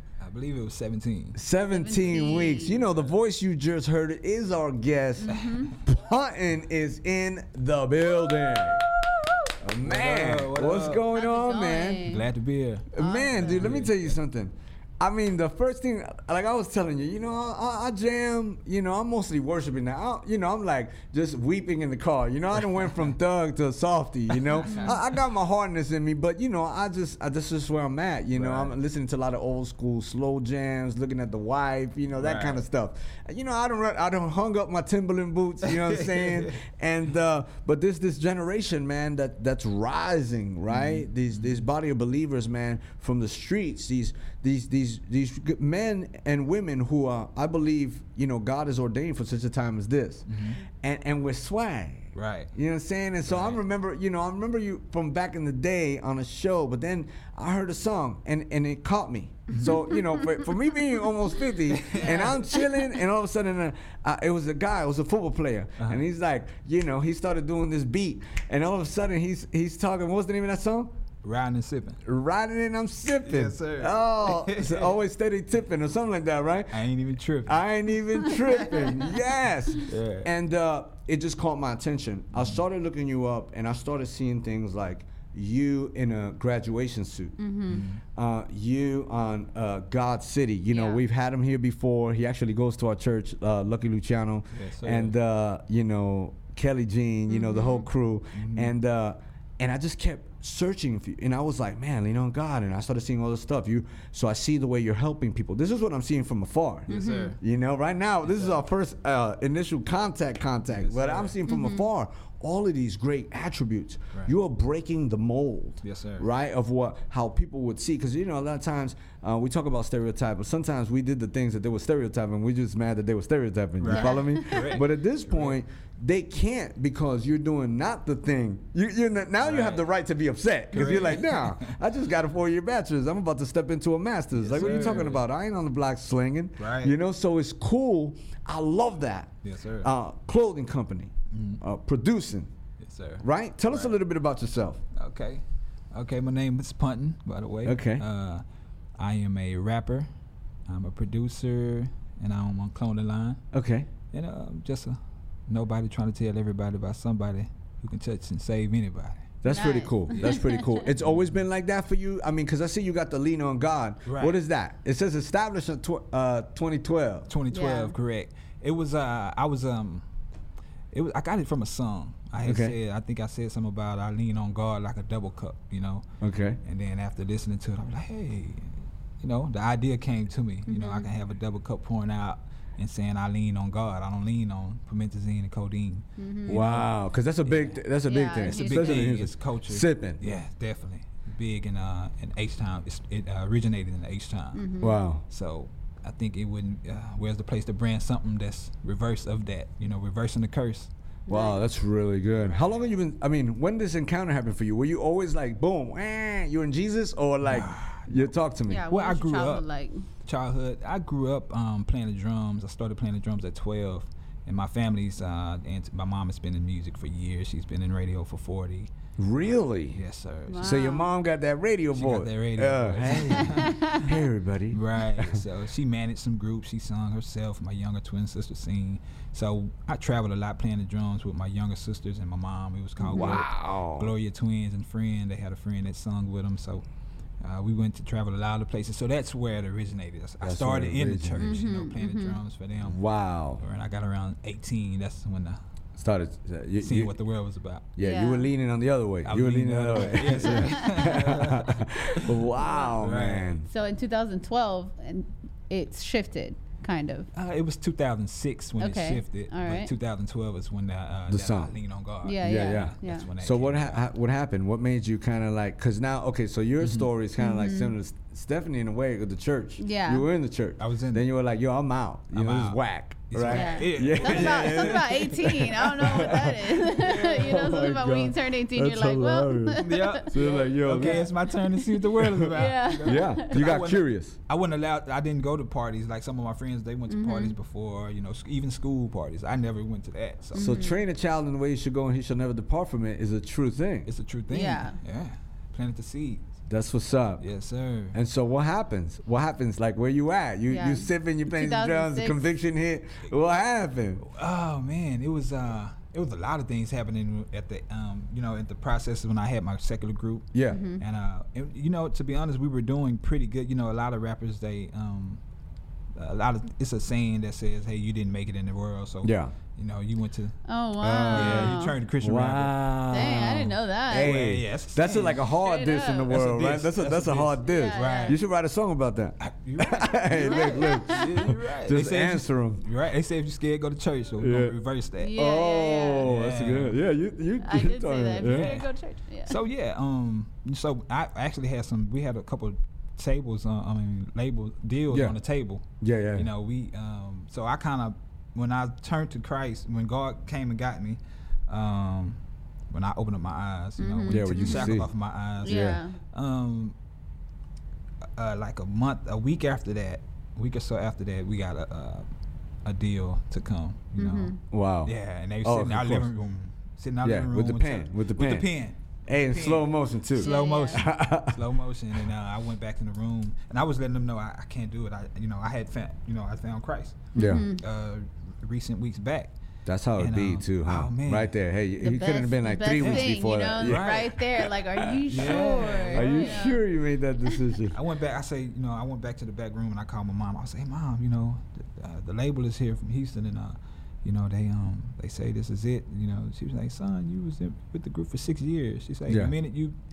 I believe it was 17. 17, weeks. You know, the voice you just heard is our guest. Mm-hmm. Puntin is in the building. Man, up? What what's up? going How's it on, man? going? Glad to be here. Man, dude, let me tell you something. I mean, the first thing, like I was telling you, you know, I, I- I jam, you know, I'm mostly worshiping now. I, you know, I'm like just weeping in the car. You know, I done went from thug to softy, you know. I, I got my hardness in me, but, you know, I just, I, this is where I'm at, you know. I'm Right. listening to a lot of old school slow jams, looking at the wife, you know, that Right. kind of stuff. You know, I don't, I don't hung up my Timberland boots, you know what I'm saying? and uh, but this this generation, man, that that's rising, right? These these body of believers, man, from the streets. These these these these g- men and women who are, I believe, you know, God has ordained for such a time as this, and and with swag. Right. You know what I'm saying? And so I Right. remember, you know, I remember you from back in the day on a show, but then I heard a song and, and it caught me. So, you know, for, for me being almost 50 and I'm chilling and all of a sudden uh, uh, it was a guy, it was a football player. Uh-huh. And he's like, you know, he started doing this beat and all of a sudden he's he's talking, what's the name of that song? Riding and sipping. Riding and I'm sipping. Yes, sir. Oh, it's always steady tipping or something like that, right? I ain't even tripping. I ain't even tripping. yes. Yeah. And uh, it just caught my attention. I started looking you up, and I started seeing things like you in a graduation suit, uh, you on uh, God City. You know, Yeah. we've had him here before. He actually goes to our church, uh, Lucky Luciano, Yes, sir. and uh, you know Kelly Jean. You know the Mm-hmm. whole crew, and. Uh, and I just kept searching for you, and I was like, "Man, lean on God." And I started seeing all this stuff. You, so I see the way you're helping people. This is what I'm seeing from afar. Mm-hmm. yes, sir. You know, right now this is our first uh, initial contact contact, Yes, but sir. Mm-hmm. I'm seeing from afar all of these great attributes. Right. You are breaking the mold, Yes, sir. right? Of what how people would see, because you know a lot of times uh, we talk about stereotype, but sometimes we did the things that they were stereotyping. We're just mad that they were stereotyping. You Right. follow me? Correct. But at this point. They can't because you're doing not the thing. You, you're not, now you have Right. the right to be upset because you're like, Correct. nah, I just got a four-year bachelor's. I'm about to step into a master's. Yes, like, what are you sir. talking about? I ain't on the block slinging. Right. You know. You know, so it's cool. I love that. Yes, sir. Uh, clothing company, uh, producing, Yes, sir. right? Tell us a Right. little bit about yourself. Okay. Okay, my name is Punton, by the way. Okay. Uh, I am a rapper, I'm a producer, and I'm on Cloning Line. Okay. And uh, I'm just a, nobody trying to tell everybody about somebody who can touch and save anybody. That's pretty Nice. cool. That's pretty cool. It's always been like that for you. I mean, because I see you got the lean on God. Right. What is that? It says established in tw- uh, 2012. 2012, Yeah. correct. It was uh I was um it was I got it from a song. I had Okay. said I think I said something about I lean on God like a double cup, you know. Okay. And then after listening to it, I was like, hey, you know, the idea came to me. You know, I can have a double cup pouring out and saying I lean on God. I don't lean on promethazine and codeine. Mm-hmm. Wow, because that's a big th- that's a Mm-hmm. Yeah, big thing. it's It's a big especially in thing. Houston. It's culture. Sipping. Yeah, definitely big in uh in H town. It's- It uh, originated in H town. Mm-hmm. Mm-hmm. Wow. So I think it wouldn't. Uh, where's the place to brand something that's reverse of that? You know, reversing the curse. Wow, that's really good. How long have you been? I mean, when this encounter happened for you? Were you always like, boom, eh, you're in Jesus, or like, you talk to me? Yeah, Well, what I was your grew childhood up. like? Childhood. I grew up um, playing the drums. I started playing the drums at 12. And my family's, uh, and my mom has been in music for years. She's been in radio for 40. Really? Yes, sir. Wow. So your mom got that radio She voice. got that radio Yeah. voice. hey, hey, everybody. Right. so she managed some groups. She sung herself. My younger twin sister sing. So I traveled a lot playing the drums with my younger sisters and my mom. It was called Glo- Wow. Gloria Twins and Friend. They had a friend that sung with them. So uh, we went to travel a lot of places. So that's where it originated. I s- I That's started where it in the church, originated. you Mm-hmm, know, playing the drums for them. Wow. And I got around 18. That's when I Started. uh, you- seen you- what the world was about. yeah, Yeah. you were leaning on the other way. I you were was leaning leaning the other the way. wow, Right. man. So in 2012, and it shifted, kind of. Uh, it was 2006 when Okay. it shifted. All but right. 2012 is when the, uh, The that I song. Lean on God. Yeah, Uh, Yeah, yeah, yeah. yeah. That's when that So came what out. ha- ha- what happened? What made you kind of like? Cause now, okay, so Mm-hmm. your story is kind of like similar to Stephanie in a way with the church. Mm-hmm. Yeah. you were in the church. I was in Then it. you were like, yo, I'm out. You I'm know, it's out. whack, It's right? whack. Yeah. Yeah. Something about, something about 18. I don't know what that is. you know, Oh something my about when you God. turn 18, That's you're like, well, hilarious. yeah. So you're like, yo, okay, it's my turn to see what the world is about. yeah. Mm-hmm. yeah. You I got wasn't- curious. I wasn't allowed. I didn't go to parties like some of my friends. They went to parties before, you know, sc- even school parties. I never went to that. So So train a child in the way he should go, and he shall never depart from it. Is a true thing. it's a true thing. Yeah. Yeah. Planted the seeds. That's what's up. Yes, sir. And so what happens? What happens? Like where you at? You Yeah. you sipping, you playing some drums, the 2006. conviction hit. What happened? Oh man, it was uh, it was a lot of things happening at the um, you know, at the process when I had my secular group. Yeah. Mm-hmm. And uh, and, you know, to be honest, we were doing pretty good. You know, a lot of rappers they um, a lot of it's a saying that says, "Hey, you didn't make it in the world," so Yeah. you know, you went to oh, wow. yeah, you turned to Christian rapper. Wow. Dang, I didn't know that. Hey, Yeah, yeah, that's a that's a, thing. like a hard Straight diss in the up. That's a world, right? diss. That's a that's, That's a, a hard diss. diss. Yeah, yeah. You should write a song about that. You right. hey, look, look. Yeah, you right. Just said if you- answer 'em. you right. They say if you're scared, go to church. So we're Yeah. gonna reverse that. Yeah, yeah, yeah. oh, that's Yeah. good. Yeah, you you. I you did say talking- that. If you yeah. could go to church. Yeah. So yeah, um, so I actually had some. We had a couple tables. Uh, I mean, label deals Yeah. on the table. Yeah, yeah. You know, we. Um, so I kind of when I turned to Christ, when God came and got me, um, when I opened up my eyes, you know, when Yeah, He when took you the could shackles see. off of my eyes, Mm-hmm. yeah. um, uh, like a month, a week after that, a week or so after that, we got a a, a deal to come. You know. Wow. Yeah, and they Oh, sit of in our course. living room, sitting in our Yeah, living room with the each pen, other. with the with pen. the pen, Hey, in Pen. slow motion too. slow yeah. motion, slow motion, and uh, I went back in the room, and I was letting them know I, I can't do it. I, you know, I had found, you know, I found Christ, Yeah. Mm-hmm. uh, recent weeks back. That's how it And, be um, too, huh? oh, man. Right there. Hey, The you couldn't have best- been the like best three weeks thing, before you that. know, Yeah. Right. Right there. Like, are you Yeah. sure? Are you Yeah. sure you made that decision? I went back. I say, you know, I went back to the back room and I called my mom. I said, hey, mom, you know, the, uh, the label is here from Houston, and uh, you know, they um, they say this is it. You know, she was like, son, you was in, with the group for six years. She said, Yeah. the minute you